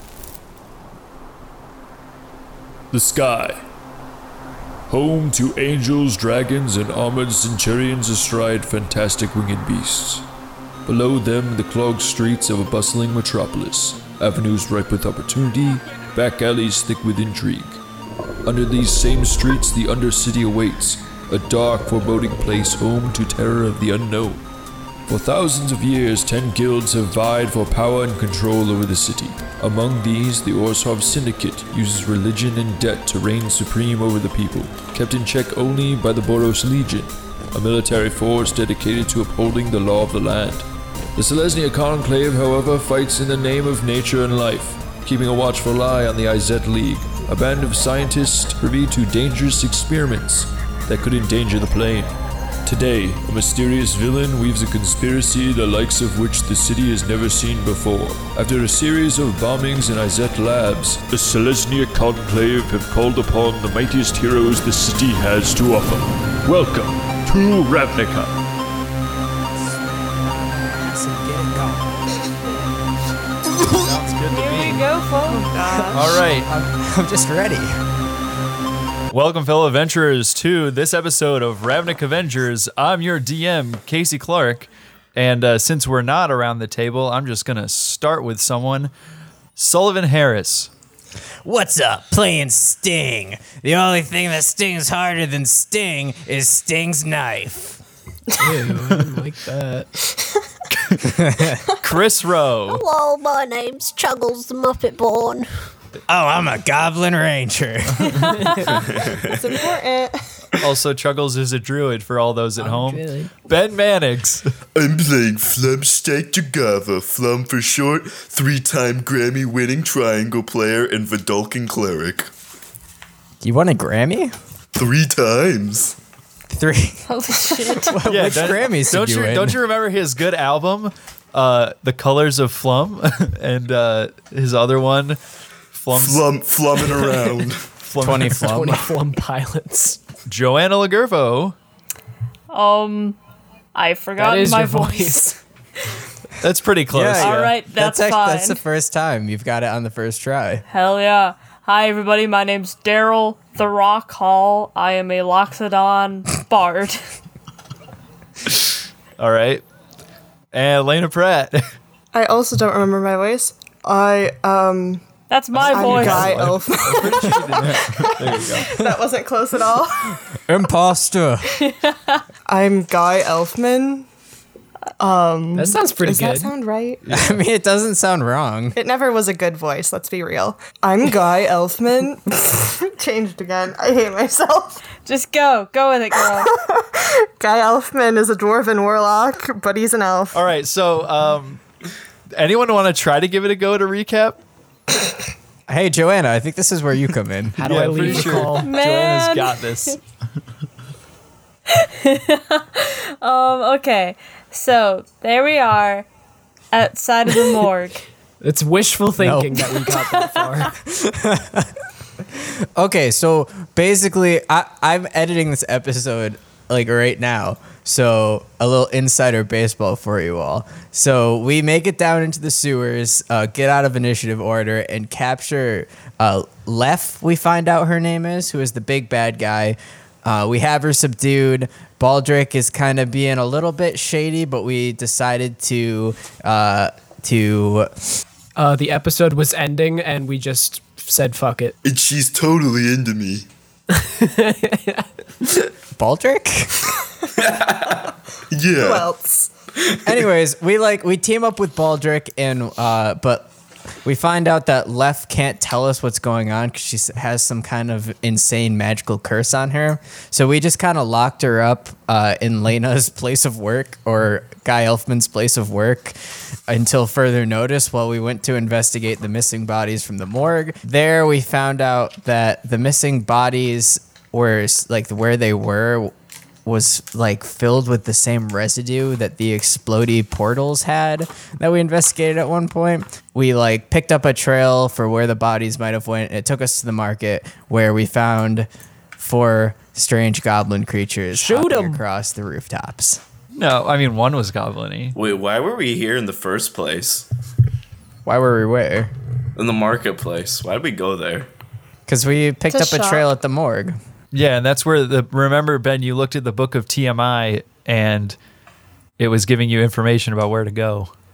The sky. Home to angels, dragons, and armored centurions astride fantastic winged beasts. Below them, the clogged streets of a bustling metropolis, avenues ripe with opportunity, back alleys thick with intrigue. Under these same streets, the undercity awaits, a dark, foreboding place home to terror of the unknown. For thousands of years, ten guilds have vied for power and control over the city. Among these, the Orsov Syndicate uses religion and debt to reign supreme over the people, kept in check only by the Boros Legion, a military force dedicated to upholding the law of the land. The Selesnya Conclave, however, fights in the name of nature and life, keeping a watchful eye on the Izet League, a band of scientists privy to dangerous experiments that could endanger the plane. Today, a mysterious villain weaves a conspiracy the likes of which the city has never seen before. After a series of bombings in Izet Labs, the Selesnya Conclave have called upon the mightiest heroes the city has to offer. Welcome to Ravnica. Here you go, folks. All right. I'm just ready. Welcome, fellow adventurers, to this episode of Ravnik Avengers. I'm your DM, Casey Clark. And uh, since we're not around the table, I'm just going to start with someone Sullivan Harris. What's up? Playing Sting. The only thing that stings harder than Sting is Sting's knife. Chris Oh. Rowe. Hello, my name's Chuggles the Muppet Born. Oh, I'm a Goblin Ranger. It's important. Also, Chuggles is a druid for all those at home. Ben Mannix. I'm playing Flumstack Jagava, Flum for short, three time Grammy winning triangle player and Vidalkin cleric. You won a Grammy? Three times. Three. Holy shit. Yeah, Which don't- Grammys did don't you win? Don't you remember his good album, uh, The Colors of Flum, and uh, his other one, Flum's Flum, flumming around. 20 flum. 20 flum pilots. Joanna Lagurvo. Um, I That forgot is my your voice. voice. That's pretty close. Yeah, All right, that's, act- fine. That's the first time you've got it on the first try. Hell yeah. Hi, everybody. My name's Daryl The Rock Hall. I am a Loxodon bard. All right. And Lena Pratt. I also don't remember my voice. I um That's my I'm voice. guy elf. that wasn't close at all. Imposter. I'm Guy Elfman. Um, That sounds pretty Does that good. sound right? I mean, it doesn't sound wrong. It never was a good voice, let's be real. I'm Guy Elfman. Changed again. I hate myself. Just go. Go with it, girl. Guy Elfman is a dwarven warlock, but he's an elf. All right. So, um, anyone want to try to give it a go to recap? Hey, Joanna, I think this is where you come in. How do I I'm pretty leave the sure. call? Joanna's Man. got this. Um, okay. So, there we are outside of the morgue. It's wishful thinking that we got that far. Okay, so basically, I, I'm editing this episode like right now. So a little insider baseball for you all. So we make it down into the sewers, uh, get out of initiative order, and capture uh, Lef. We find out her name is, who is the big bad guy. Uh, we have her subdued. Baldric is kind of being a little bit shady, but we decided to uh, to Uh, the episode was ending, and we just said fuck it. and she's totally into me. Baldric. Yeah. Who else? Anyways, we like we team up with Baldric and uh, but we find out that Left can't tell us what's going on because she s- has some kind of insane magical curse on her. So we just kind of locked her up uh, in Lena's place of work or Guy Elfman's place of work until further notice. While we went to investigate the missing bodies from the morgue, there we found out that the missing bodies were s- like where they were was like filled with the same residue that the explody portals had that we investigated at one point. We like picked up a trail for where the bodies might have went. It took us to the market where we found four strange goblin creatures Shoot hopping 'em. across the rooftops. No, I mean one was goblin-y. Wait, why were we here in the first place? Why were we where? In the marketplace. Why did we go there? Because we picked To up a trail shop. at the morgue. Yeah, and that's where the remember Ben, you looked at the book of TMI and it was giving you information about where to go.